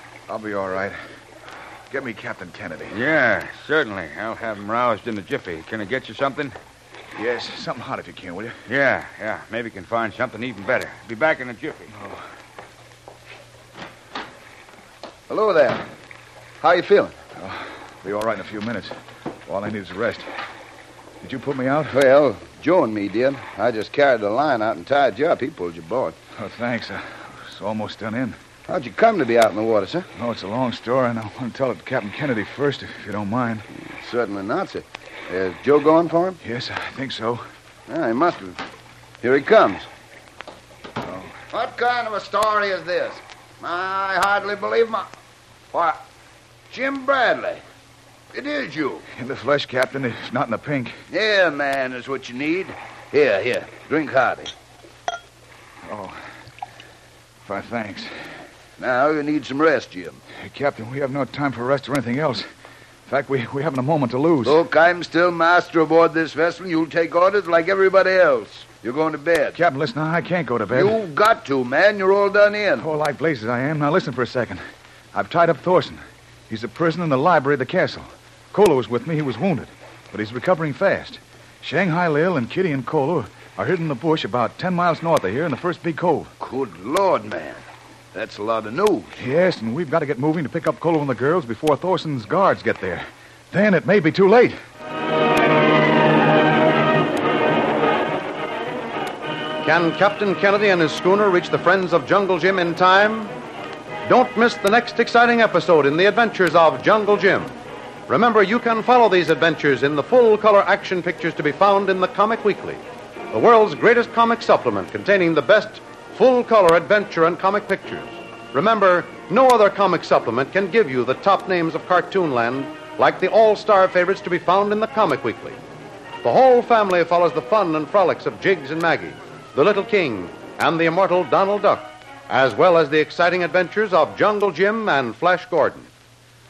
I'll be all right. Get me Captain Kennedy. Yeah, certainly. I'll have him roused in a jiffy. Can I get you something? Yes, something hot if you can, will you? Yeah, yeah. Maybe can find something even better. Be back in a jiffy. Hello there. How you feeling? Be all right in a few minutes. All I need is a rest. Did you put me out? Well, Joe and me did. I just carried the line out and tied you up. He pulled you aboard. Oh, thanks. I was almost done in. How'd you come to be out in the water, sir? No, it's a long story, and I want to tell it to Captain Kennedy first, if you don't mind. Certainly not, sir. Uh, Is Joe going for him? Yes, I think so. Ah, he must have. Here he comes. What kind of a story is this? I hardly believe my. Why, Jim Bradley. It is you. In the flesh, Captain, if not in the pink. Yeah, man, is what you need. Here, here. Drink hearty. Fine, thanks. Now you need some rest, Jim. Hey, Captain, we have no time for rest or anything else. In fact, we, we haven't a moment to lose. Look, I'm still master aboard this vessel. You'll take orders like everybody else. You're going to bed. Captain, listen, I can't go to bed. You've got to, man. You're all done in. Oh, like blazes I am. Now listen for a second. I've tied up Thorson. He's a prisoner in the library of the castle. Kolo was with me. He was wounded, but he's recovering fast. Shanghai Lil and Kitty and Kolo are hidden in the bush about ten miles north of here in the first big cove. Good Lord, man. That's a lot of news. Yes, and we've got to get moving to pick up Kolo and the girls before Thorson's guards get there. Then it may be too late. Can Captain Kennedy and his schooner reach the friends of Jungle Jim in time? Don't miss the next exciting episode in the adventures of Jungle Jim. Remember, you can follow these adventures in the full color action pictures to be found in the Comic Weekly, the world's greatest comic supplement containing the best full color adventure and comic pictures. Remember, no other comic supplement can give you the top names of Cartoonland like the all star favorites to be found in the Comic Weekly. The whole family follows the fun and frolics of Jiggs and Maggie, the Little King, and the immortal Donald Duck, as well as the exciting adventures of Jungle Jim and Flash Gordon.